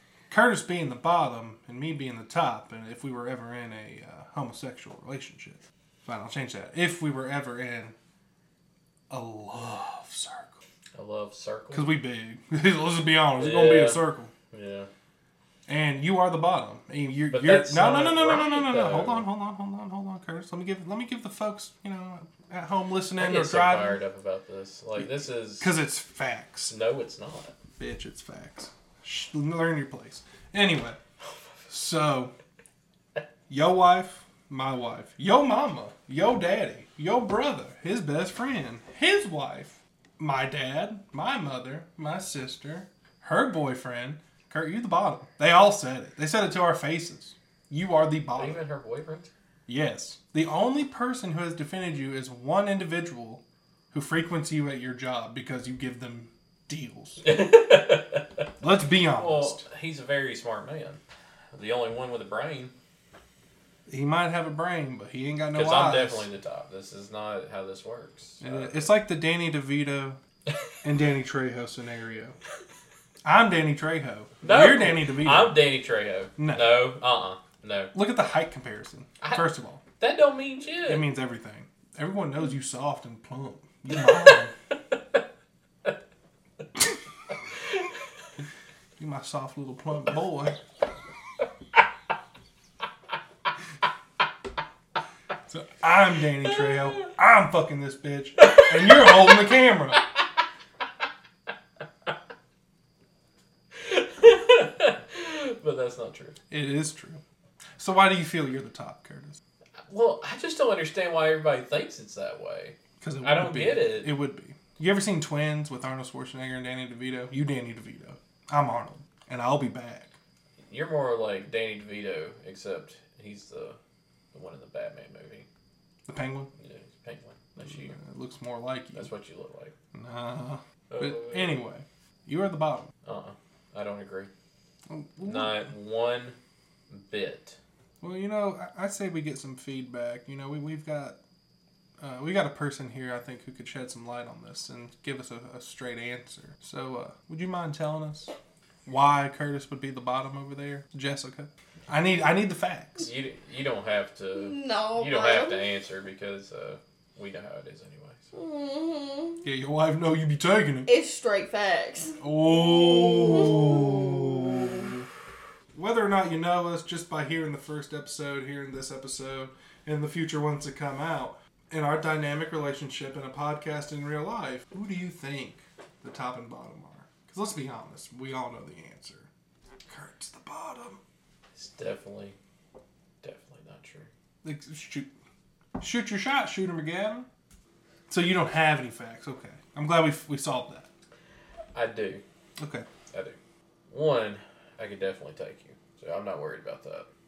Curtis being the bottom and me being the top, and if we were ever in a uh, homosexual relationship. Fine, I'll change that. If we were ever in a love circle. I love circles. Because we big. Let's just be honest. It's going to be Yeah. a circle. yeah. And you are the bottom. And you're, But you're that's no, no, no, not no, no, no, no, no, right, no. though. Hold on, hold on, hold on, hold on, Curtis. Let me give, let me give the folks, you know, at home I listening or get so fired driving. up about this. Like this is. Because it's facts. No, it's not. Bitch, it's facts. Shh, learn your place. Anyway, so yo wife, my wife, yo mama, yo daddy, yo brother, his best friend, his wife, my dad, my mother, my sister, her boyfriend. Kurt, you the bottom. They all said it. They said it to our faces. You are the bottom. Even her boyfriend. Yes. The only person who has defended you is one individual who frequents you at your job because you give them deals. Let's be Well, honest. he's a very smart man. The only one with a brain. he might have a brain, but he ain't got no eyes. Because I'm definitely the top. This is not how this works. Uh, It's like the Danny DeVito and Danny Trejo scenario. I'm Danny Trejo. You're Danny DeVito. I'm Danny Trejo. No. No. No. Uh. uh No. Look at the height comparison. I- First of all, That don't mean shit. it means everything. Everyone knows you soft and plump. You mine. you my soft little plump boy. so I'm Danny Trejo. I'm fucking this bitch, and you're holding the camera. but that's not true. It is true. So why do you feel you're the top, Curtis? Well, I just don't understand why everybody thinks it's that way. Because I don't get it. It would be. You ever seen Twins with Arnold Schwarzenegger and Danny DeVito? You Danny DeVito. I'm Arnold, and I'll be back. You're more like Danny DeVito, except he's the the one in the Batman movie. The Penguin. You know, he's penguin. That's you. It looks more like you. That's what you look like. Nah. Uh, But anyway, you are the bottom. uh, uh I don't agree. Not one bit. Well, you know, I, I say we get some feedback. You know, we, we've got uh, we got a person here I think who could shed some light on this and give us a, a straight answer. So, uh, would you mind telling us why Curtis would be the bottom over there, Jessica? I need I need the facts. You, you don't have to. No. You don't have to answer because uh, we know how it is anyway. So. hmm Yeah, your wife know you be taking it. It's straight facts. Oh. Whether or not you know us, just by hearing the first episode, hearing this episode, and the future ones that come out, in our dynamic relationship in a podcast in real life, who do you think the top and bottom are? Because let's be honest, we all know the answer. Kurt's the bottom. It's definitely, definitely not true. Like, Shoot, shoot your shot, shooter McGavin. So you don't have any facts. Okay. I'm glad we, we solved that. I do. Okay. I do. One, I could definitely take you. So I'm not worried about that.